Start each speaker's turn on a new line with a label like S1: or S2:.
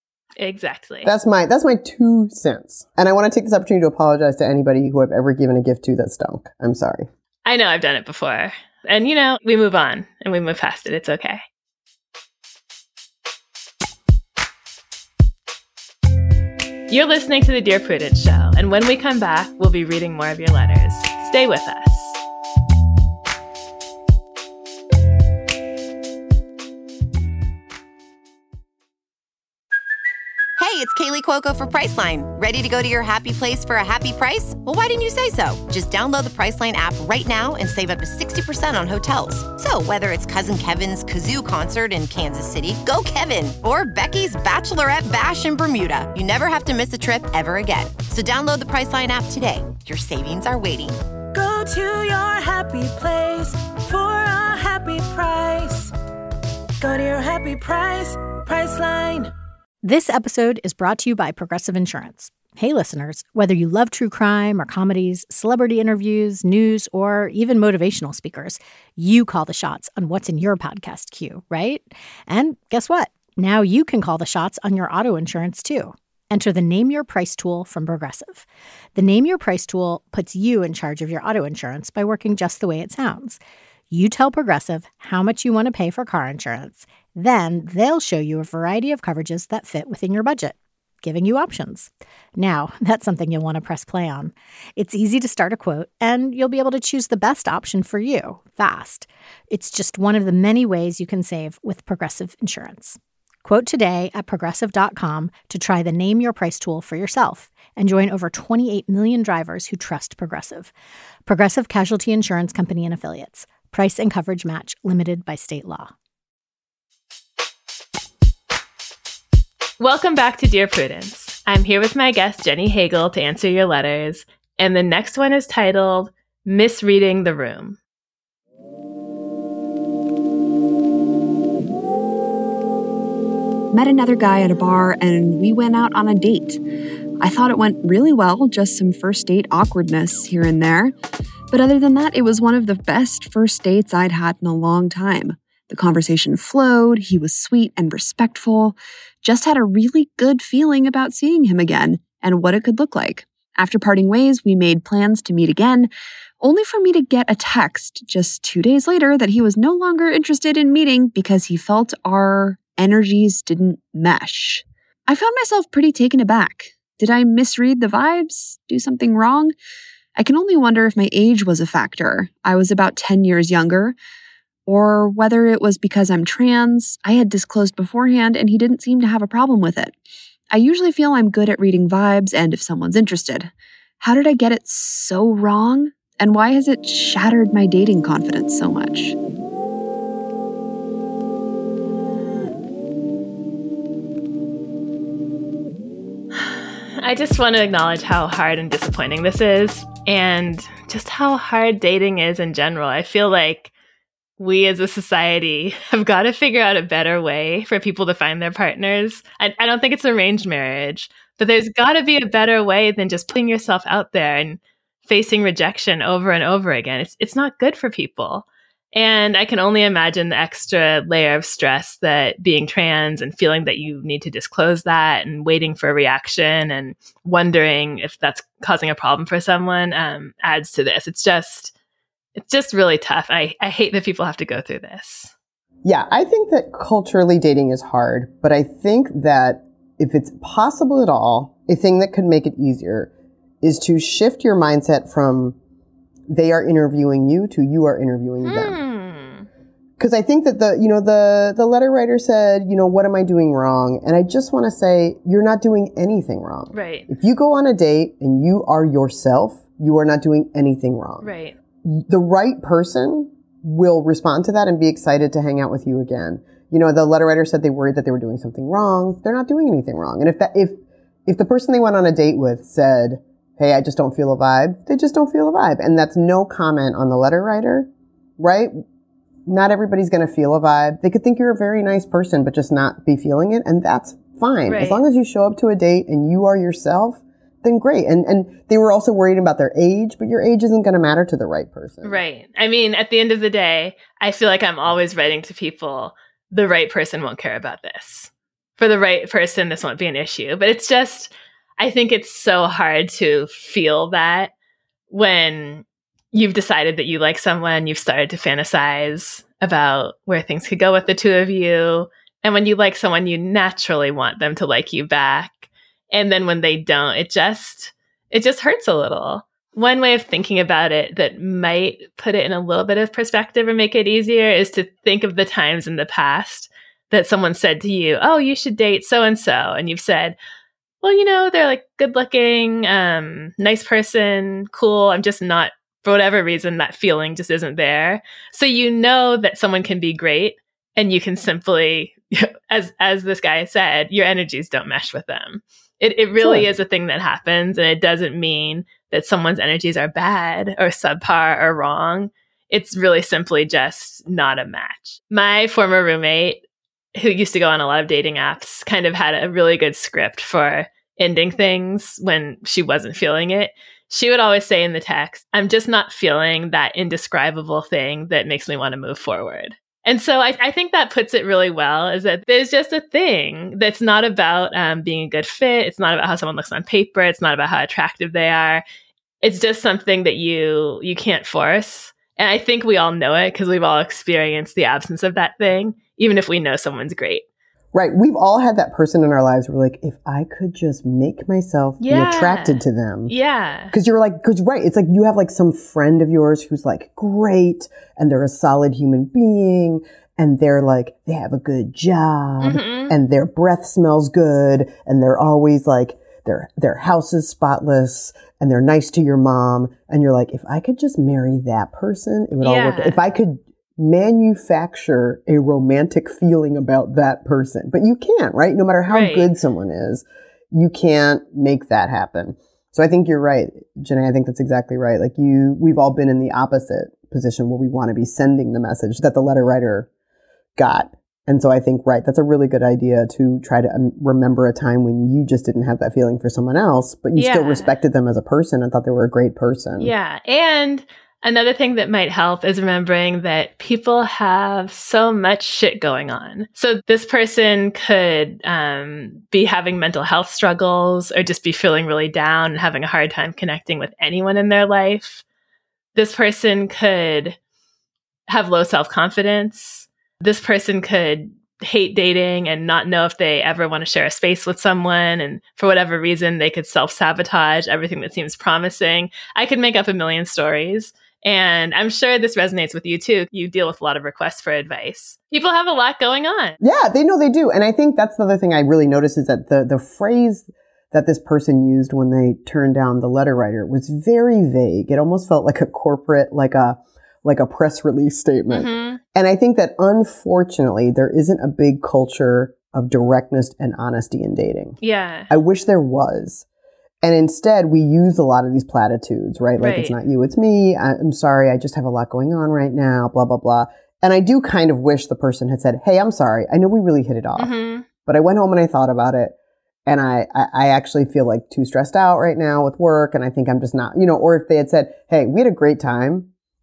S1: Exactly.
S2: That's my that's my two cents. And I want to take this opportunity to apologize to anybody who I've ever given a gift to that stunk. I'm sorry.
S1: I know I've done it before. And you know, we move on and we move past it. It's okay. You're listening to the Dear Prudence Show, and when we come back, we'll be reading more of your letters. Stay with us.
S3: It's Kaley Cuoco for Priceline. Ready to go to your happy place for a happy price? Well, why didn't you say so? Just download the Priceline app right now and save up to 60% on hotels. So, whether it's Cousin Kevin's Kazoo concert in Kansas City, go Kevin, or Becky's Bachelorette Bash in Bermuda, you never have to miss a trip ever again. So, download the Priceline app today. Your savings are waiting.
S4: Go to your happy place for a happy price. Go to your happy price, Priceline.
S5: This episode is brought to you by Progressive Insurance. Hey, listeners, whether you love true crime or comedies, celebrity interviews, news, or even motivational speakers, you call the shots on what's in your podcast queue, right? And guess what? Now you can call the shots on your auto insurance too. Enter the Name Your Price tool from Progressive. The Name Your Price tool puts you in charge of your auto insurance by working just the way it sounds. You tell Progressive how much you want to pay for car insurance. Then they'll show you a variety of coverages that fit within your budget, giving you options. Now, that's something you'll want to press play on. It's easy to start a quote, and you'll be able to choose the best option for you fast. It's just one of the many ways you can save with Progressive Insurance. Quote today at progressive.com to try the Name Your Price tool for yourself and join over 28 million drivers who trust Progressive. Progressive Casualty Insurance Company and Affiliates. Price and coverage match limited by state law.
S1: Welcome back to Dear Prudence. I'm here with my guest, Jenny Hagel, to answer your letters. And the next one is titled Misreading the Room.
S6: Met another guy at a bar and we went out on a date. I thought it went really well, just some first date awkwardness here and there. But other than that, it was one of the best first dates I'd had in a long time. The conversation flowed, he was sweet and respectful. Just had a really good feeling about seeing him again and what it could look like. After parting ways, we made plans to meet again, only for me to get a text just two days later that he was no longer interested in meeting because he felt our energies didn't mesh. I found myself pretty taken aback. Did I misread the vibes? Do something wrong? I can only wonder if my age was a factor. I was about 10 years younger. Or whether it was because I'm trans, I had disclosed beforehand and he didn't seem to have a problem with it. I usually feel I'm good at reading vibes and if someone's interested. How did I get it so wrong? And why has it shattered my dating confidence so much?
S1: I just want to acknowledge how hard and disappointing this is and just how hard dating is in general. I feel like we as a society have got to figure out a better way for people to find their partners. I, I don't think it's arranged marriage, but there's got to be a better way than just putting yourself out there and facing rejection over and over again. It's, it's not good for people. And I can only imagine the extra layer of stress that being trans and feeling that you need to disclose that and waiting for a reaction and wondering if that's causing a problem for someone um, adds to this. It's just, it's just really tough. I, I hate that people have to go through this.
S2: Yeah, I think that culturally dating is hard, but I think that if it's possible at all, a thing that could make it easier is to shift your mindset from they are interviewing you to you are interviewing them.
S1: Hmm.
S2: Because I think that the, you know, the, the letter writer said, you know, what am I doing wrong? And I just want to say, you're not doing anything wrong.
S1: Right.
S2: If you go on a date and you are yourself, you are not doing anything wrong.
S1: Right.
S2: The right person will respond to that and be excited to hang out with you again. You know, the letter writer said they worried that they were doing something wrong. They're not doing anything wrong. And if that, if, if the person they went on a date with said, Hey, I just don't feel a vibe, they just don't feel a vibe. And that's no comment on the letter writer, right? Not everybody's going to feel a vibe. They could think you're a very nice person, but just not be feeling it. And that's fine.
S1: Right.
S2: As long as you show up to a date and you are yourself, then great. And, and they were also worried about their age, but your age isn't going to matter to the right person.
S1: Right. I mean, at the end of the day, I feel like I'm always writing to people the right person won't care about this. For the right person, this won't be an issue. But it's just, I think it's so hard to feel that when you've decided that you like someone, you've started to fantasize about where things could go with the two of you. And when you like someone, you naturally want them to like you back. And then when they don't, it just, it just hurts a little. One way of thinking about it that might put it in a little bit of perspective and make it easier is to think of the times in the past that someone said to you, Oh, you should date so and so. And you've said, Well, you know, they're like good looking, um, nice person, cool. I'm just not, for whatever reason, that feeling just isn't there. So you know that someone can be great and you can simply, as, as this guy said, your energies don't mesh with them. It, it really
S2: Sure.
S1: is a thing that happens and it doesn't mean that someone's energies are bad or subpar or wrong. It's really simply just not a match. My former roommate, who used to go on a lot of dating apps, kind of had a really good script for ending things when she wasn't feeling it. She would always say in the text, I'm just not feeling that indescribable thing that makes me want to move forward. And so I, I think that puts it really well is that there's just a thing that's not about um, being a good fit. It's not about how someone looks on paper. It's not about how attractive they are. It's just something that you you can't force. And I think we all know it because we've all experienced the absence of that thing, even if we know someone's great.
S2: Right. We've all had that person in our lives where we're like, if I could just make myself
S1: Yeah.
S2: be attracted to them.
S1: Yeah.
S2: Because you're like, because right, it's like you have like some friend of yours who's like great and they're a solid human being and they're like, they have a good job
S1: Mhm.
S2: and their breath smells good and they're always like, their, their house is spotless and they're nice to your mom. And you're like, if I could just marry that person, it would all work.
S1: Yeah.
S2: If I could manufacture a romantic feeling about that person, but you can't, right? No matter how
S1: Right.
S2: good someone is, you can't make that happen. So I think you're right, Jenée. I think that's exactly right. Like you, we've all been in the opposite position where we want to be sending the message that the letter writer got. And so I think, right, that's a really good idea to try to um, remember a time when you just didn't have that feeling for someone else, but you still respected them as a person and thought they were a great person.
S1: Yeah. And another thing that might help is remembering that people have so much shit going on. So this person could um, be having mental health struggles or just be feeling really down and having a hard time connecting with anyone in their life. This person could have low self confidence. This person could hate dating and not know if they ever want to share a space with someone. And for whatever reason, they could self sabotage everything that seems promising. I could make up a million stories. And I'm sure this resonates with you too. You deal with a lot of requests for advice. People have a lot going on.
S2: Yeah, they know they do. And I think that's the other thing I really noticed is that the, the phrase that this person used when they turned down the letter writer was very vague. It almost felt like a corporate, like a, like a press release statement.
S1: Mhm.
S2: And I think that unfortunately, there isn't a big culture of directness and honesty in dating.
S1: Yeah.
S2: I wish there was. And instead, we use a lot of these platitudes, right? Like, it's not you, it's me. I'm sorry, I just have a lot going on right now, blah, blah, blah. And I do kind of wish the person had said, Hey, I'm sorry. I know we really hit it off,
S1: Mhm.
S2: but I went home and I thought about it. And I, I, I actually feel like too stressed out right now with work. And I think I'm just not, you know, or if they had said, Hey, we had a great time.